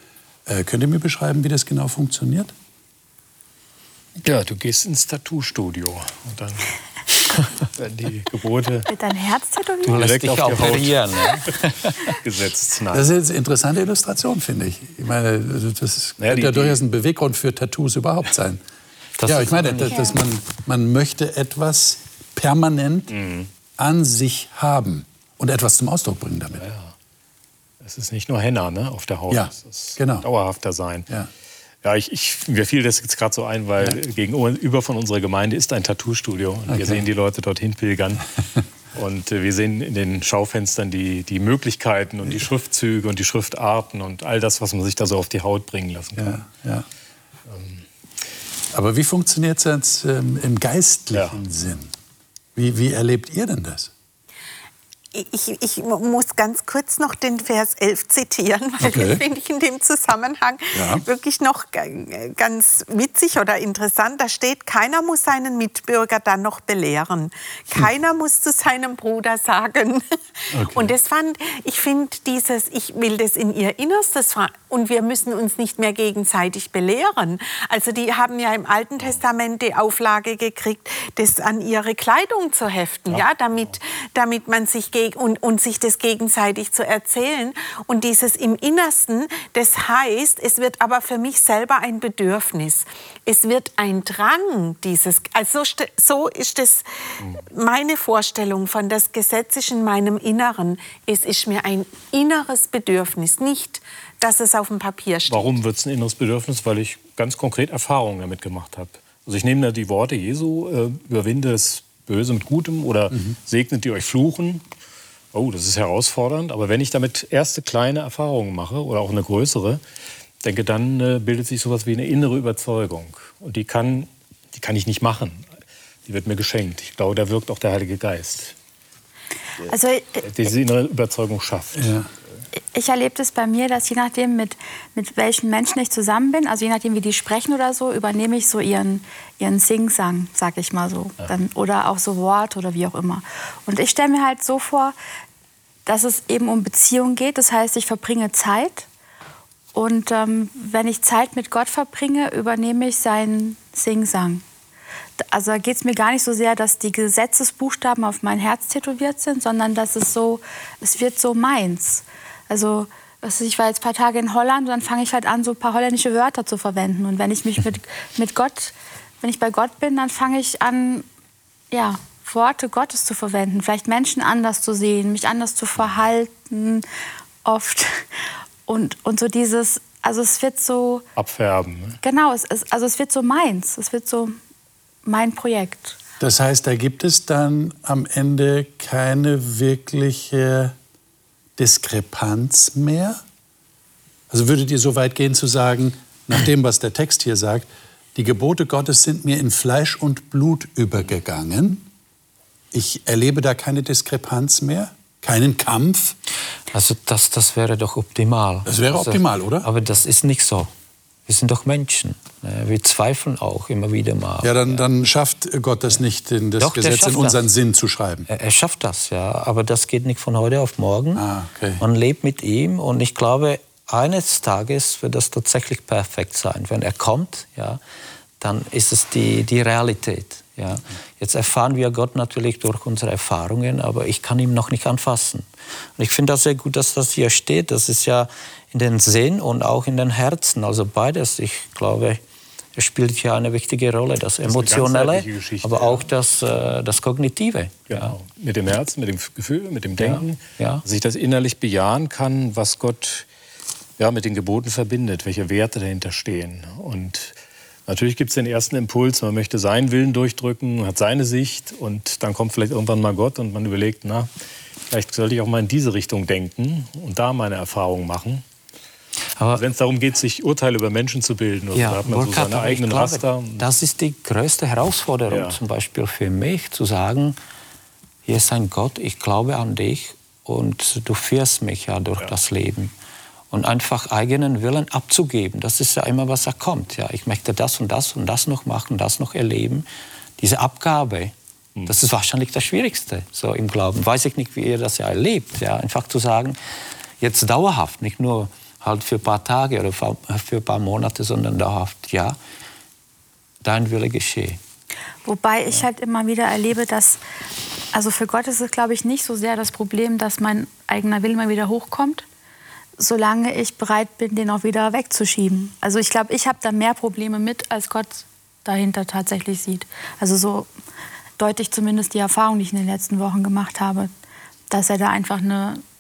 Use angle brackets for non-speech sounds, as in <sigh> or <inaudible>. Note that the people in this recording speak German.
Äh, könnt ihr mir beschreiben, wie das genau funktioniert? Ja, du gehst ins Tattoo-Studio und dann <laughs> die Gebote. Mit dein Herz tätowiert? Du lässt dich operieren. Ne? <laughs> Gesetzt. Nein. Das ist eine interessante Illustration, finde ich. Ich meine, das naja, könnte ja durchaus ein Beweggrund für Tattoos überhaupt sein. <laughs> Das ja, ich meine, dass, dass man, man möchte etwas permanent mhm. an sich haben und etwas zum Ausdruck bringen damit. Ja, ja. Es ist nicht nur Henna ne, auf der Haut, ja, es genau. dauerhafter sein. Ja. Ja, ich, ich, mir fiel das jetzt gerade so ein, weil ja. gegenüber von unserer Gemeinde ist ein Tattoo-Studio. Und okay. wir sehen die Leute dorthin pilgern. <laughs> und äh, wir sehen in den Schaufenstern die, die Möglichkeiten und die Schriftzüge und die Schriftarten und all das, was man sich da so auf die Haut bringen lassen kann. Ja, ja. Ähm. Aber wie funktioniert es ähm, im geistlichen. Sinn? Wie, wie erlebt ihr denn das? Ich, ich, muss ganz kurz noch den Vers 11 zitieren, weil okay. das finde ich in dem Zusammenhang ja. wirklich noch ganz witzig oder interessant. Da steht, keiner muss seinen Mitbürger dann noch belehren. Keiner hm. muss zu seinem Bruder sagen. Okay. Und das fand, ich finde dieses, ich will das in ihr Innerstes und wir müssen uns nicht mehr gegenseitig belehren. Also die haben ja im Alten Testament die Auflage gekriegt, das an ihre Kleidung zu heften, ja, ja damit, damit man sich gegen und, und sich das gegenseitig zu erzählen. Und dieses im Innersten, das heißt, es wird aber für mich selber ein Bedürfnis. Es wird ein Drang, dieses, also so ist das meine Vorstellung von das Gesetzes in meinem Inneren. Es ist mir ein inneres Bedürfnis, nicht, dass es auf dem Papier steht. Warum wird es ein inneres Bedürfnis? Weil ich ganz konkret Erfahrungen damit gemacht habe. Also ich nehme da die Worte Jesu, äh, überwinde das Böse mit Gutem oder mhm. segnet die euch fluchen oh, das ist herausfordernd. Aber wenn ich damit erste kleine Erfahrungen mache oder auch eine größere, denke, dann äh, bildet sich sowas wie eine innere Überzeugung. Und die kann, die kann ich nicht machen. Die wird mir geschenkt. Ich glaube, da wirkt auch der Heilige Geist. Also, äh, diese innere Überzeugung schafft. Ja ich erlebe das bei mir, dass je nachdem, mit, mit welchen Menschen ich zusammen bin, also je nachdem, wie die sprechen oder so, übernehme ich so ihren, ihren Sing-Sang, sag ich mal so. Ja. Dann, oder auch so Wort oder wie auch immer. Und ich stelle mir halt so vor, dass es eben um Beziehung geht. Das heißt, ich verbringe Zeit. Und ähm, wenn ich Zeit mit Gott verbringe, übernehme ich seinen Sing-Sang. Also da geht es mir gar nicht so sehr, dass die Gesetzesbuchstaben auf mein Herz tätowiert sind, sondern dass es so, es wird so meins. Also ich war jetzt ein paar Tage in Holland und dann fange ich halt an, so ein paar holländische Wörter zu verwenden. Und wenn ich mich mit, <laughs> mit Gott, wenn ich bei Gott bin, dann fange ich an, ja, Worte Gottes zu verwenden, vielleicht Menschen anders zu sehen, mich anders zu verhalten, oft. <laughs> Und, und so dieses, also es wird so. Abfärben. Ne? Genau, es, es, also es wird so meins, es wird so mein Projekt. Das heißt, da gibt es dann am Ende keine wirkliche Diskrepanz mehr? Also würdet ihr so weit gehen zu sagen, nach dem, was der Text hier sagt, die Gebote Gottes sind mir in Fleisch und Blut übergegangen. Ich erlebe da keine Diskrepanz mehr, keinen Kampf. Also das, das wäre doch optimal. Das wäre also, optimal, oder? Aber das ist nicht so. Wir sind doch Menschen. Ne? Wir zweifeln auch immer wieder mal. Ja, dann, dann schafft Gott das nicht, in das doch, Gesetz in unseren das. Sinn zu schreiben. Er, er, schafft das, ja. Aber das geht nicht von heute auf morgen. Ah, okay. Man lebt mit ihm und ich glaube, eines Tages wird das tatsächlich perfekt sein. Wenn er kommt, ja, dann ist es die, die Realität. Ja. Jetzt erfahren wir Gott natürlich durch unsere Erfahrungen, aber ich kann ihn noch nicht anfassen. Und ich finde das sehr gut, dass das hier steht. Das ist ja in den Sinn und auch in den Herzen. Also beides. Ich glaube, es spielt hier eine wichtige Rolle, das, das Emotionelle, aber auch das, äh, das Kognitive. Genau. Ja. Mit dem Herzen, mit dem Gefühl, mit dem Denken, ja. Ja. dass ich das innerlich bejahen kann, was Gott ja, mit den Geboten verbindet, welche Werte dahinter stehen. Und natürlich gibt es den ersten Impuls, man möchte seinen Willen durchdrücken, hat seine Sicht und dann kommt vielleicht irgendwann mal Gott und man überlegt, na, vielleicht sollte ich auch mal in diese Richtung denken und da meine Erfahrungen machen. Aber wenn es darum geht, sich Urteile über Menschen zu bilden, ja, da hat man so seine eigenen glaube, Raster. Das ist die größte Herausforderung ja. zum Beispiel für mich, zu sagen, hier ist ein Gott, ich glaube an dich und du führst mich ja durch ja. das Leben. Und einfach eigenen Willen abzugeben, das ist ja immer, was da kommt. Ja, ich möchte das und das und das noch machen, das noch erleben. Diese Abgabe, hm. das ist wahrscheinlich das Schwierigste so im Glauben. Weiß ich nicht, wie ihr das ja erlebt. Ja, einfach zu sagen, jetzt dauerhaft, nicht nur halt für ein paar Tage oder für ein paar Monate, sondern dauerhaft, ja, dein Wille geschehe. Wobei ich halt immer wieder erlebe, dass, also für Gott ist es, glaube ich, nicht so sehr das Problem, dass mein eigener Wille mal wieder hochkommt, solange ich bereit bin, den auch wieder wegzuschieben. Also ich glaube, ich habe da mehr Probleme mit, als Gott dahinter tatsächlich sieht. Also so deutlich zumindest die Erfahrung, die ich in den letzten Wochen gemacht habe, dass er da einfach eine,